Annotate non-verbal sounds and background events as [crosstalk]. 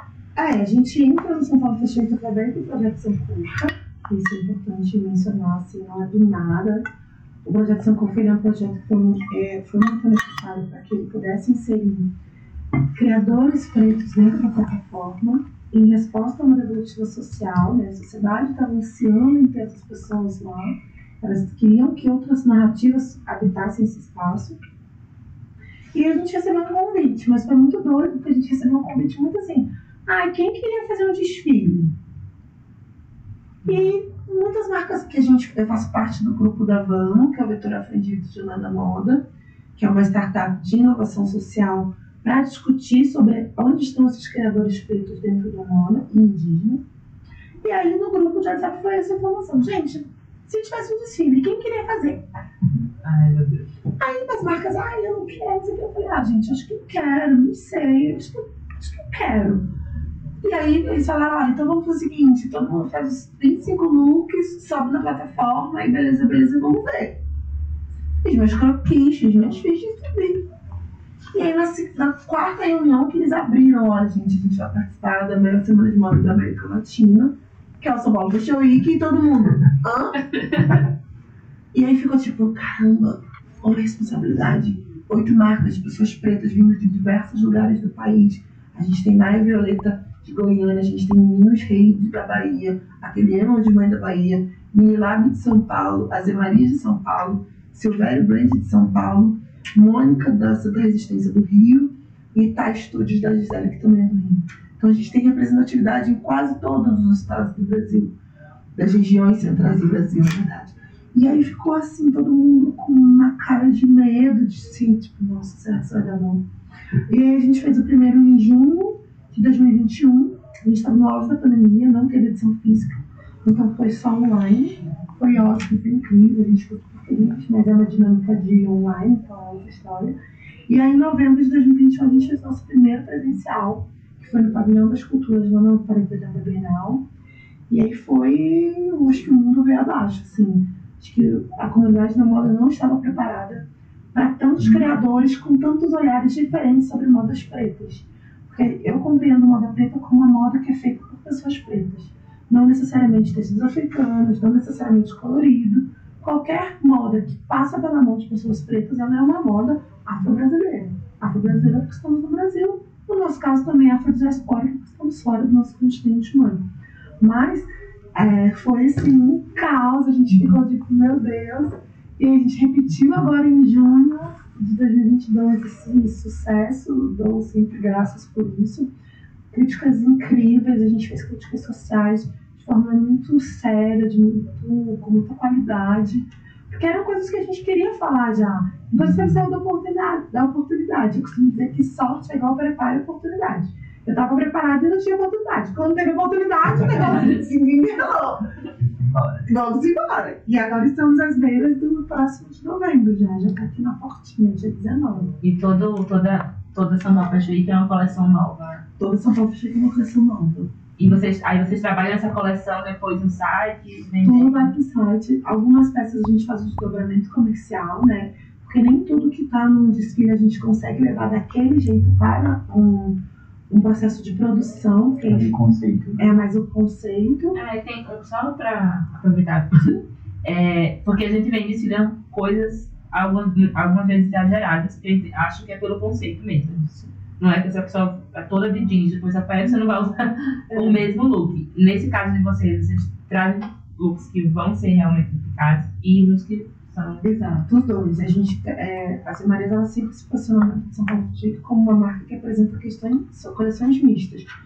É, a gente entra no São Paulo Week através do projeto Sancuca, isso é importante mencionar, assim, não é do nada. O projeto Sancuca ele é um projeto que foi, é, foi muito necessário para que ele pudesse inserir criadores pretos dentro da plataforma em resposta a uma revolutiva social, né? A sociedade estava ansiando em ter essas pessoas lá, elas queriam que outras narrativas habitassem esse espaço. E a gente recebeu um convite, mas foi muito doido, porque a gente recebeu um convite muito assim, ah, quem queria fazer um desfile? E muitas marcas que a gente, eu faço parte do grupo da Vano, que é o Vetor Aprendido de Nada Moda, que é uma startup de inovação social para discutir sobre onde estão esses criadores pretos dentro da moda e indígena. E aí no grupo de WhatsApp foi essa informação. Gente, se tivesse um desfile, quem queria fazer? Ai, meu Deus. Aí as marcas, ai, eu não quero, não sei o que. Eu falei, ah, gente, acho que eu quero, não sei, acho que, eu- acho que eu quero. E aí eles falaram, olha, então vamos fazer o seguinte, todo mundo faz os 25 looks, sobe na plataforma e beleza, beleza, vamos ver. Fiz meus croquis, fiz minhas fichas subi. E aí na, na quarta reunião que eles abriram, olha, gente, a gente vai participar da maior semana de moda da América Latina, que é o São Paulo Fashion Week, e todo mundo, hã? [laughs] E aí ficou tipo, caramba, olha a responsabilidade. Oito marcas de pessoas pretas vindo de diversos lugares do país. A gente tem Maia Violeta de Goiânia, a gente tem Meninos Reis da Bahia, Ateliê Mão de Mãe da Bahia, Minilab de São Paulo, Azemaria de São Paulo, Silvério Brand de São Paulo, Mônica da Resistência do Rio e Tá Estúdios da Gisele, que também é do Rio. Então a gente tem representatividade em quase todos os estados do Brasil, das regiões centrais do Brasil, na verdade. E aí ficou assim, todo mundo com uma cara de medo, de sim, tipo, nossa, será que isso vai? E aí a gente fez o primeiro em junho de 2021, a gente estava no auge da pandemia, não teve edição física, então foi só online, foi ótimo, foi incrível, a gente ficou super feliz, mas é uma dinâmica de online, então é outra história. E aí em novembro de 2021 a gente fez nosso primeiro presencial, que foi no Pavilhão das Culturas, lá no Parque da Bienal, e aí foi, acho que o mundo veio abaixo, assim, Acho que a comunidade da moda não estava preparada para tantos criadores com tantos olhares diferentes sobre modas pretas. Porque eu compreendo moda preta como uma moda que é feita por pessoas pretas. Não necessariamente tecidos africanos, não necessariamente colorido. Qualquer moda que passa pela mão de pessoas pretas, ela é uma moda afro-brasileira. Afro-brasileira porque estamos no Brasil. No nosso caso também é afrodiaspórica porque estamos fora do nosso continente humano. Mas é, foi assim um caos, a gente ficou tipo, meu Deus. E a gente repetiu agora em junho de 2022 esse sucesso, dou sempre graças por isso. Críticas incríveis, a gente fez críticas sociais, gente forma muito séria, de muito, com muita qualidade, porque eram coisas que a gente queria falar já. Então você precisava da oportunidade, da oportunidade. Eu costumo dizer que sorte é igual preparo e oportunidade. Eu estava preparada e não tinha oportunidade. Quando teve oportunidade, o negócio [laughs] se enganou. Vamos embora. E agora estamos às beiras do próximo de novembro já. Já está aqui na portinha, dia 19. E todo, toda, toda São Paulo Fashion Week é uma coleção nova. Toda São Paulo chega uma coleção nova. E vocês, aí vocês trabalham essa coleção depois no site? vendem? Tudo vai pro site. Algumas peças a gente faz o desdobramento comercial, né? Porque nem tudo que tá no desfile a gente consegue levar daquele jeito para um, um processo de produção, que Aquele conceito. é mais o conceito. Ah, tem, só pra aproveitar, é, porque a gente vem desfilando coisas algumas, algumas vezes exageradas, que a gente acha que é pelo conceito mesmo. Não é que essa pessoa tá toda de jeans, depois aparece, você não vai usar [laughs] o mesmo look. Nesse caso de vocês, vocês trazem looks que vão ser realmente eficazes e uns que são. Exato, os dois. A gente, é, a Semarias, ela sempre se posiciona na São Paulo como uma marca que apresenta questões, coleções mistas.